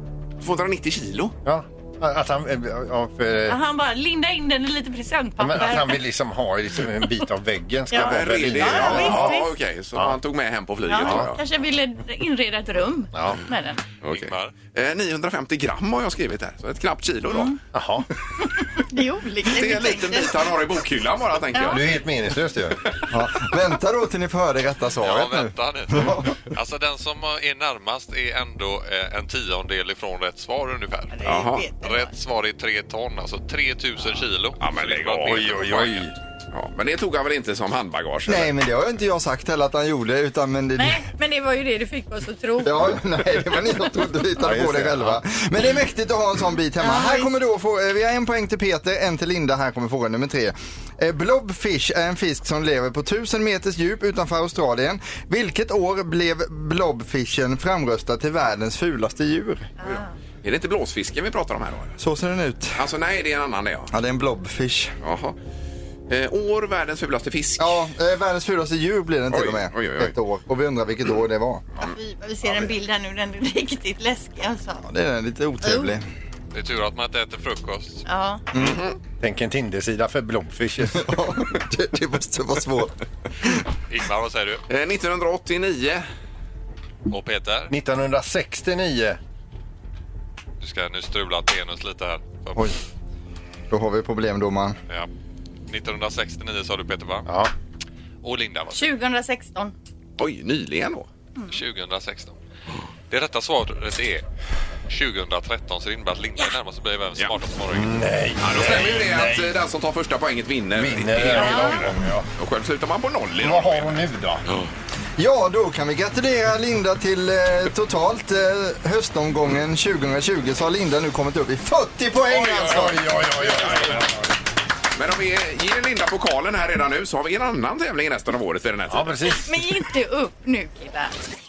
290 kilo? Ja. Att han, eh, ja, för, Han bara linda in den i lite ja, men presentpapper. att han vill liksom ha liksom en bit av väggen. Ska Ja. vara En redig- väldigt- Ja, ja, visst, ja, visst. okej. Så han tog med hem på flyget? ja, Ja. kanske ville inreda ett rum Ja. med den. Okej. Eh, 950 gram har jag skrivit här, så ett knappt kilo då. Mm. Jaha. Det är olika. Det är en liten bit han har i bokhyllan bara, tänker Du är jag. helt meningslös ju. Ja, vänta då till ni får höra det rätta Ja, svaret nu. vänta nu. Alltså den som är närmast är ändå eh, en tiondel ifrån rätt svar ungefär. är Jaha. Peter. Rätt svar är 3 ton, alltså 3000 kilo. Ja, men lägg av. Oj, oj, oj. Ja, men det tog han väl inte som handbagage? eller? Nej, men det har ju inte jag sagt heller att han gjorde. Utan, men det, Nej, men det var ju det du fick oss att tro. Ja, nej, det var ni som trodde litade på det själva. Men det är mäktigt att ha en sån bit hemma. Här kommer då, få, eh, vi har en poäng till Peter, en till Linda. Här kommer fråga nummer tre. Eh, Blobfish är en fisk som lever på 1000 meters djup utanför Australien. Vilket år blev blobfishen framröstad till världens fulaste djur? Är det inte blåsfisken vi pratar om här då? eller? Så ser den ut. Alltså nej, det är en annan det ja. Ja, det är en blobfish. Jaha. Eh, år, världens fulaste fisk. Ja, eh, världens fulaste djur blir den till Oj, och med. oj, oj, oj. Ett år. Och vi undrar vilket år det var. Vi, vi ser en bild här nu, den är riktigt läskig alltså. Ja, det är lite otrevlig. Det är tur att man inte äter frukost. Ja. Tänk en Tinder-sida för blobfishes. det, det måste vara svårt. Ingmar, vad säger du? Eh, 1989. Och Peter? 1969. Du ska nu strula tenus lite här. Oj. Då har vi problem domaren. Ja. 1969 sa du Peter va? Ja. Och Linda vad 2016. Oj, nyligen då? 2016. Det rätta svaret är 2013 så det innebär att Linda är närmast och blir även smartast morgon. Nej. Ja, då stämmer ju det att eh, den som tar första poänget vinner. Vinner hela hela omgången. omgången, ja. Och själv slutar man på noll i Vad dag. har hon nu då? Ja, då kan vi gratulera Linda till eh, totalt eh, höstomgången 2020 så har Linda nu kommit upp i 40 poäng alltså. Men om vi ger Linda pokalen här redan nu så har vi en annan tävling resten av året vid den här tiden. Ja, precis. Men ge inte upp nu killar.